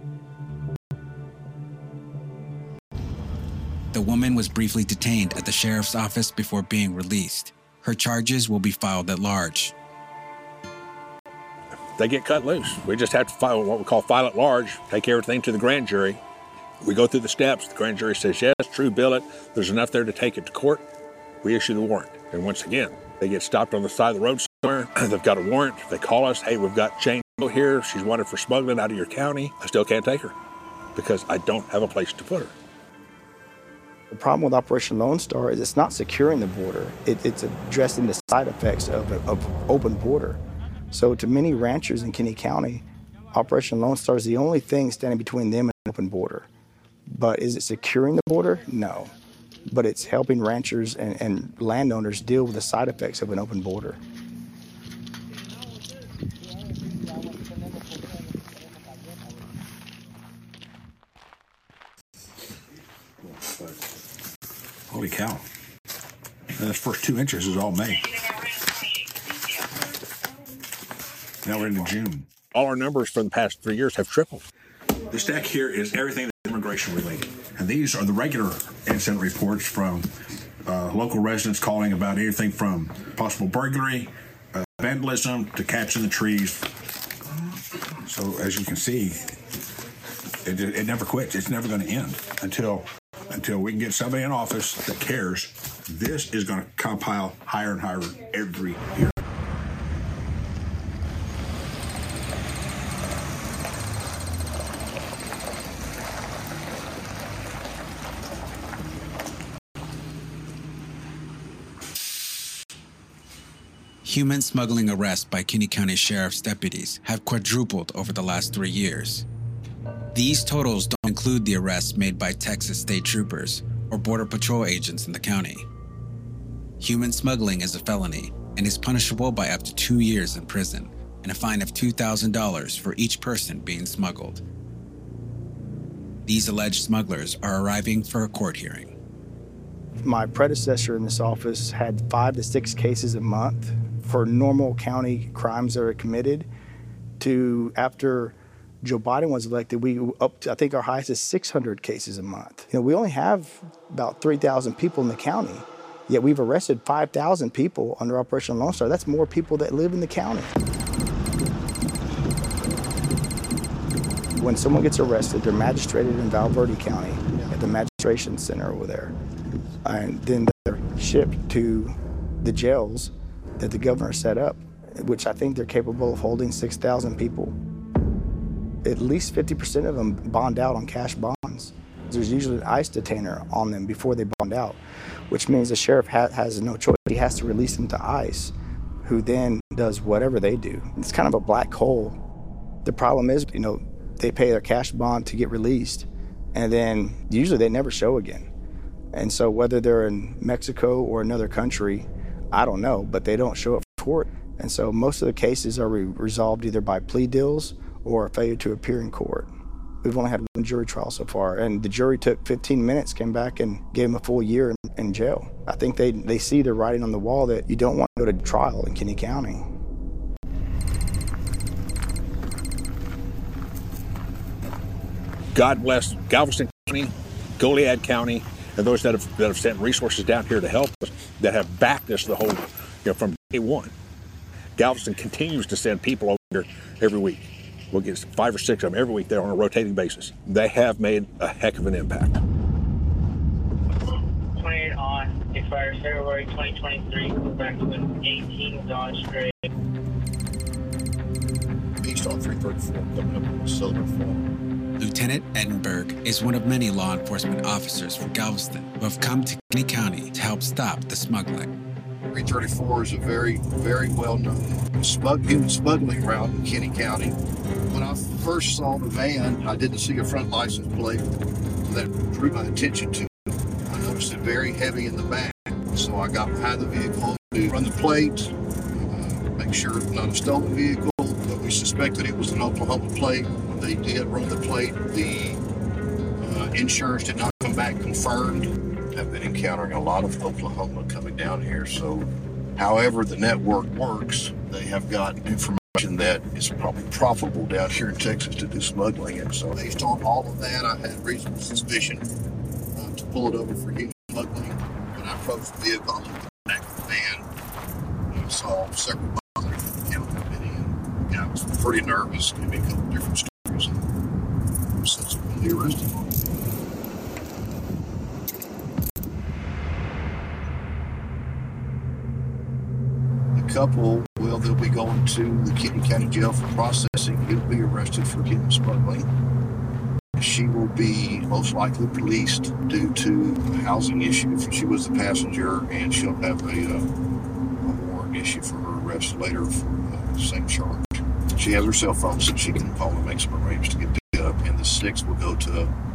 The woman was briefly detained at the sheriff's office before being released. Her charges will be filed at large. They get cut loose. We just have to file what we call file at large, take everything to the grand jury. We go through the steps. The grand jury says, yes, true, bill it. There's enough there to take it to court. we issue the warrant. And once again, they get stopped on the side of the road somewhere. They've got a warrant. They call us, hey, we've got Jane here. She's wanted for smuggling out of your county. I still can't take her because I don't have a place to put her. The problem with Operation Lone Star is it's not securing the border. It, it's addressing the side effects of, of open border. So to many ranchers in Kinney County, Operation Lone Star is the only thing standing between them and an open border. But is it securing the border? No. But it's helping ranchers and, and landowners deal with the side effects of an open border. Holy cow. And those first two inches is all May. Now we're into June. All our numbers for the past three years have tripled. This deck here is everything that's immigration related. And these are the regular incident reports from uh, local residents calling about anything from possible burglary, uh, vandalism, to catching the trees. So as you can see, it, it never quits. It's never going to end until until we can get somebody in office that cares. This is going to compile higher and higher every year. Human smuggling arrests by Kinney County Sheriff's deputies have quadrupled over the last three years. These totals don't include the arrests made by Texas state troopers or Border Patrol agents in the county. Human smuggling is a felony and is punishable by up to two years in prison and a fine of $2,000 for each person being smuggled. These alleged smugglers are arriving for a court hearing. My predecessor in this office had five to six cases a month for normal county crimes that are committed to after Joe Biden was elected, we up to, I think our highest is 600 cases a month. You know, we only have about 3,000 people in the county, yet we've arrested 5,000 people under Operation Lone Star. That's more people that live in the county. When someone gets arrested, they're magistrated in Val Verde County at the magistration center over there, and then they're shipped to the jails that the governor set up, which I think they're capable of holding 6,000 people at least 50% of them bond out on cash bonds. There's usually an ICE detainer on them before they bond out, which means the sheriff ha has no choice. He has to release them to ICE, who then does whatever they do. It's kind of a black hole. The problem is, you know, they pay their cash bond to get released, and then usually they never show again. And so whether they're in Mexico or another country, I don't know, but they don't show up for court. And so most of the cases are re resolved either by plea deals or a failure to appear in court. We've only had one jury trial so far, and the jury took 15 minutes, came back, and gave him a full year in, in jail. I think they, they see the writing on the wall that you don't want to go to trial in Kinney County. God bless Galveston County, Goliad County, and those that have, that have sent resources down here to help us, that have backed us the whole, you know, from day one. Galveston continues to send people over here every week. We'll get five or six of them every week there on a rotating basis. They have made a heck of an impact. 28 on, expires February 2023, back to 18 Dodge Strait. East on 334 coming up with Silver Fall. Lieutenant Edinburgh is one of many law enforcement officers from Galveston who have come to Kinney County to help stop the smuggling. 334 is a very, very well-known smug, human smuggling route in Kinney County. When I first saw the van, I didn't see a front license plate that drew my attention to. it. I noticed it very heavy in the back, so I got behind the vehicle to run the plate, uh, make sure it's not a stolen vehicle, we suspected it was an Oklahoma plate. When they did run the plate, the uh, insurance did not come back confirmed I've been encountering a lot of Oklahoma coming down here. So, however the network works, they have got information that is probably profitable down here in Texas to do smuggling. And so, based on all of that, I had reasonable suspicion uh, to pull it over for human smuggling. When I approached the vehicle, I looked back the van, I saw several I was pretty nervous. Gave me a couple different stories and subsequently arrested. couple, well, they'll be going to the Kinney County Jail for processing. He'll be arrested for human smuggling. She will be most likely released due to housing issue. She was the passenger, and she'll have a, uh, a warrant issue for her arrest later for the same charge. She has her cell phone, so she can call and make some arrangements to get picked up, and the six will go to